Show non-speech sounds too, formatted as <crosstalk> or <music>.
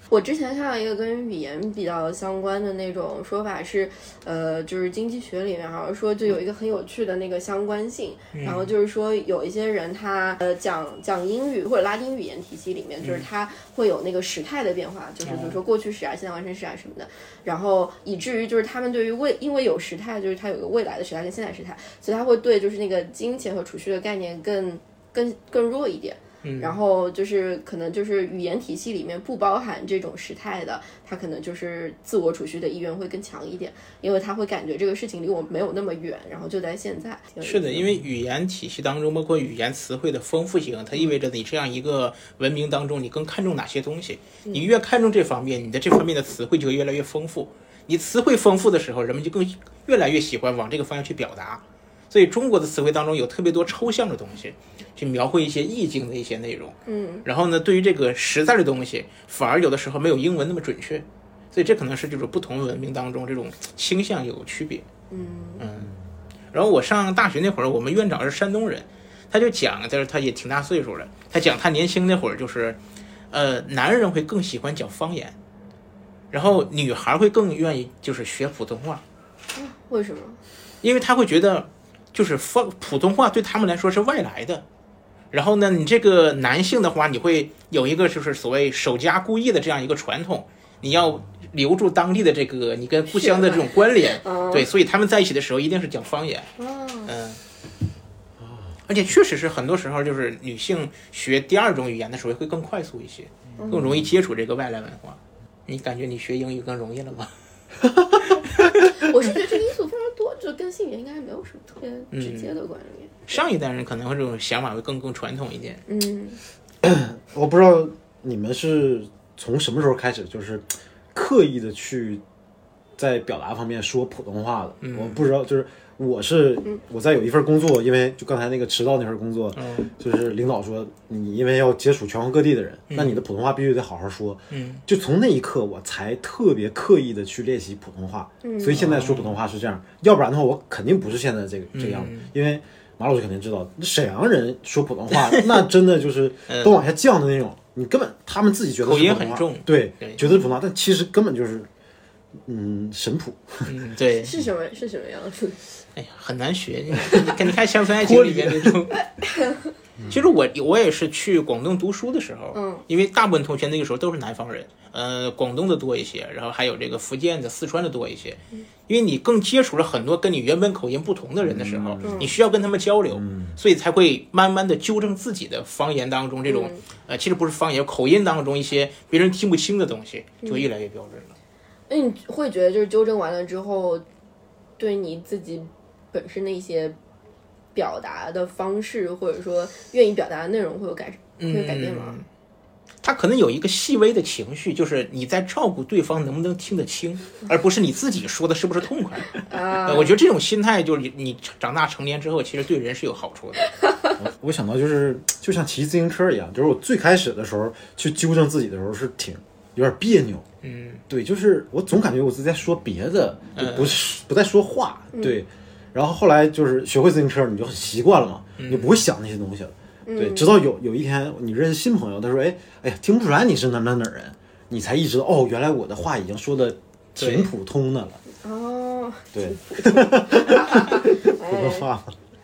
我之前看到一个跟语言比较相关的那种说法是，呃，就是经济学里面好像说就有一个很有趣的那个相关性，然后就是说有一些人他呃讲讲英语或者拉丁语言体系里面，就是他会有那个时态的变化，就是比如说过去时啊、现在完成时啊什么的，然后以至于就是他们对于未因为有时态，就是他有个未来的时态跟现在时态，所以他会对就是那个金钱和储蓄的概念更更更弱一点。嗯然后就是可能就是语言体系里面不包含这种时态的，他可能就是自我储蓄的意愿会更强一点，因为他会感觉这个事情离我没有那么远，然后就在现在。是的，因为语言体系当中，包括语言词汇的丰富性，它意味着你这样一个文明当中，你更看重哪些东西。你越看重这方面，你的这方面的词汇就会越来越丰富。你词汇丰富的时候，人们就更越来越喜欢往这个方向去表达。所以中国的词汇当中有特别多抽象的东西，去描绘一些意境的一些内容。嗯，然后呢，对于这个实在的东西，反而有的时候没有英文那么准确。所以这可能是就是不同文明当中这种倾向有区别。然后我上大学那会儿，我们院长是山东人，他就讲，但是他也挺大岁数了，他讲他年轻那会儿就是，呃，男人会更喜欢讲方言，然后女孩会更愿意就是学普通话，为什么？因为他会觉得就是方普通话对他们来说是外来的。然后呢，你这个男性的话，你会有一个就是所谓守家顾业的这样一个传统，你要留住当地的这个你跟故乡的这种关联，对，所以他们在一起的时候一定是讲方言。嗯，而且确实是很多时候就是女性学第二种语言的时候会更快速一些，更容易接触这个外来文化。你感觉你学英语更容易了吗？ <laughs> 我是觉得这个因素非常多，就跟性别应该没有什么特别嗯直接的关联。上一代人可能会这种想法会更更传统一点。嗯，我不知道你们是从什么时候开始，就是刻意的去在表达方面说普通话的。嗯我不知道，就是我是我在有一份工作，因为就刚才那个迟到那份工作，嗯就是领导说你因为要接触全国各地的人，那你的普通话必须得好好说。嗯，就从那一刻，我才特别刻意的去练习普通话。所以现在说普通话是这样，要不然的话，我肯定不是现在这个嗯这个样子，因为。马老师肯定知道，沈阳人说普 <laughs> 通话，那真的就是都往下降的那种。你根本他们自己觉得是口音普通话很重对，对觉得是普通话，但其实根本就是，嗯，神普嗯，对，是什么是什么样子？哎呀，很难学。你看，你看《乡村爱情》里面那种。其实我我也是去广东读书的时候，因为大部分同学那个时候都是南方人，呃，广东的多一些，然后还有这个福建的、四川的多一些，因为你更接触了很多跟你原本口音不同的人的时候，你需要跟他们交流，所以才会慢慢的纠正自己的方言当中这种，呃，其实不是方言，口音当中一些别人听不清的东西，就越来越标准了。那你会觉得就是纠正完了之后，对你自己本身的一些表达的方式，或者说愿意表达的内容会有改，会有改变嗯吗？他可能有一个细微的情绪，就是你在照顾对方能不能听得清，而不是你自己说的是不是痛快。呃我觉得这种心态就是你你长大成年之后，其实对人是有好处的。我想到就是，就像骑自行车一样，就是我最开始的时候去纠正自己的时候是挺有点别扭，嗯，对，就是我总感觉我自己在说别的，就嗯不是、不在说话，对。然后后来就是学会自行车，你就很习惯了嘛，嗯你就不会想那些东西了，对。直到有有一天你认识新朋友，他说，哎哎呀，听不出来你是哪哪哪人，你才意识到哦，原来我的话已经说的挺对普通的了，哦，对，普通哎，话嘛。